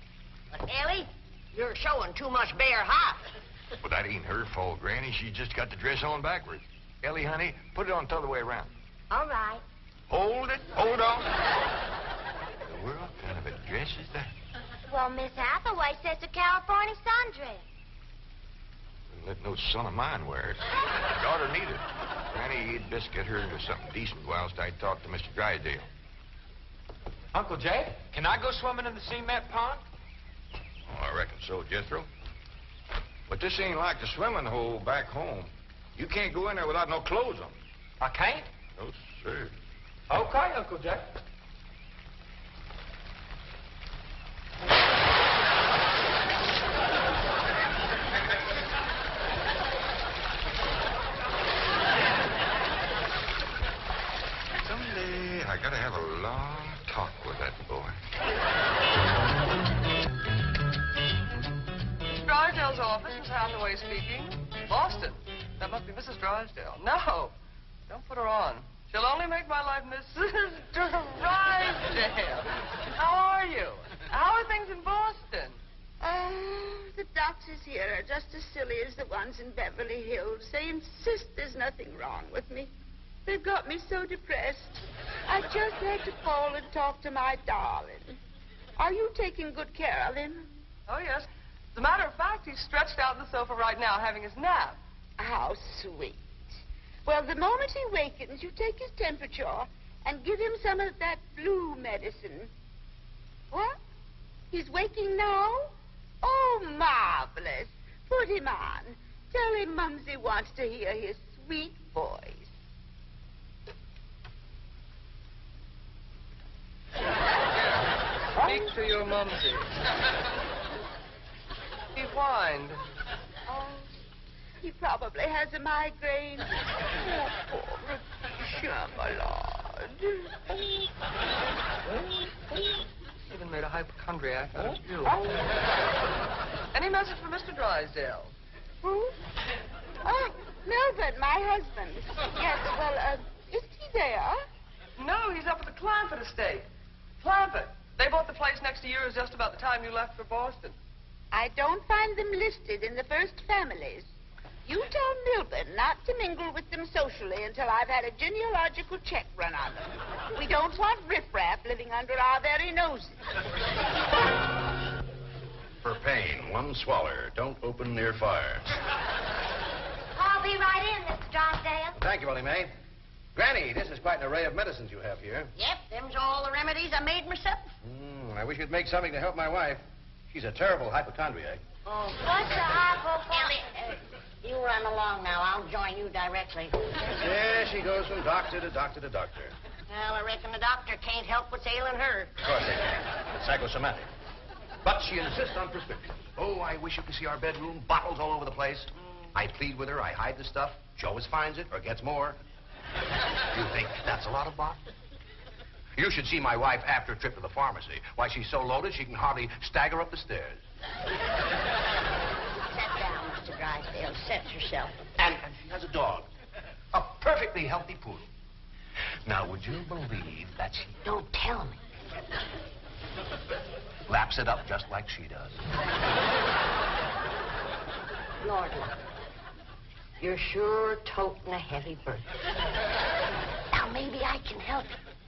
But Ellie, you're showing too much bare hops. Well, that ain't her fault, Granny. She just got the dress on backwards. Ellie, honey, put it on t'other way around. All right. Hold it. Hold on. the world kind of a dress is that? Well, Miss Hathaway says the California sundress. Wouldn't Let no son of mine wear it. My daughter neither. Granny, you'd best get her into something decent whilst I talk to Mr. Drysdale. Uncle Jay, can I go swimming in the cement pond? Oh, I reckon so, Jethro. But this ain't like the swimming hole back home. You can't go in there without no clothes on. I can't. No, sir. Okay, Uncle Jay. Someday I gotta have a long talk with that boy. Mrs. Drysdale's office, Miss Hathaway speaking. Boston. That must be Mrs. Drysdale. No, don't put her on. She'll only make my life Mrs. Drysdale. How are you? How are things in Boston? Oh, the doctors here are just as silly as the ones in Beverly Hills. They insist there's nothing wrong with me. They've got me so depressed. I just had to call and talk to my darling. Are you taking good care of him? Oh, yes. As a matter of fact, he's stretched out on the sofa right now having his nap. How sweet. Well, the moment he wakens, you take his temperature and give him some of that blue medicine. What? He's waking now? Oh, marvelous. Put him on. Tell him Mumsy wants to hear his sweet voice. Speak to your mumsy. He whined. Oh, he probably has a migraine. Oh, poor Chamalard. Even made a hypochondriac out of you. Any message for Mr. Drysdale? Who? Oh, Milburn, my husband. Yes, well, uh, is he there? No, he's up at the Clampett estate. Clampett. They bought the place next to yours just about the time you left for Boston. I don't find them listed in the first families. You tell Milburn not to mingle with them socially until I've had a genealogical check run on them. We don't want riffraff living under our very noses. For pain, one swaller. Don't open near fire. I'll be right in, Mr. Drysdale. Thank you, Willie Mae. Granny, this is quite an array of medicines you have here. Yep, them's all the remedies I made myself. Mm, I wish you'd make something to help my wife. She's a terrible hypochondriac. Oh, What's a hypochondriac? Elliot, uh, you run along now. I'll join you directly. Yeah, she goes from doctor to doctor to doctor. Well, I reckon the doctor can't help what's ailing her. Of course they can. It's psychosomatic. But she insists on prescriptions. Oh, I wish you could see our bedroom. Bottles all over the place. I plead with her. I hide the stuff. She always finds it or gets more. you think that's a lot of bottles? You should see my wife after a trip to the pharmacy. Why, she's so loaded she can hardly stagger up the stairs. Sit down, Mr. Drysdale. Set yourself. And, and she has a dog. A perfectly healthy poodle. Now, would you believe that she Don't tell me. laps it up just like she does? Lord, love. You're sure toting a heavy burden. now, maybe I can help you.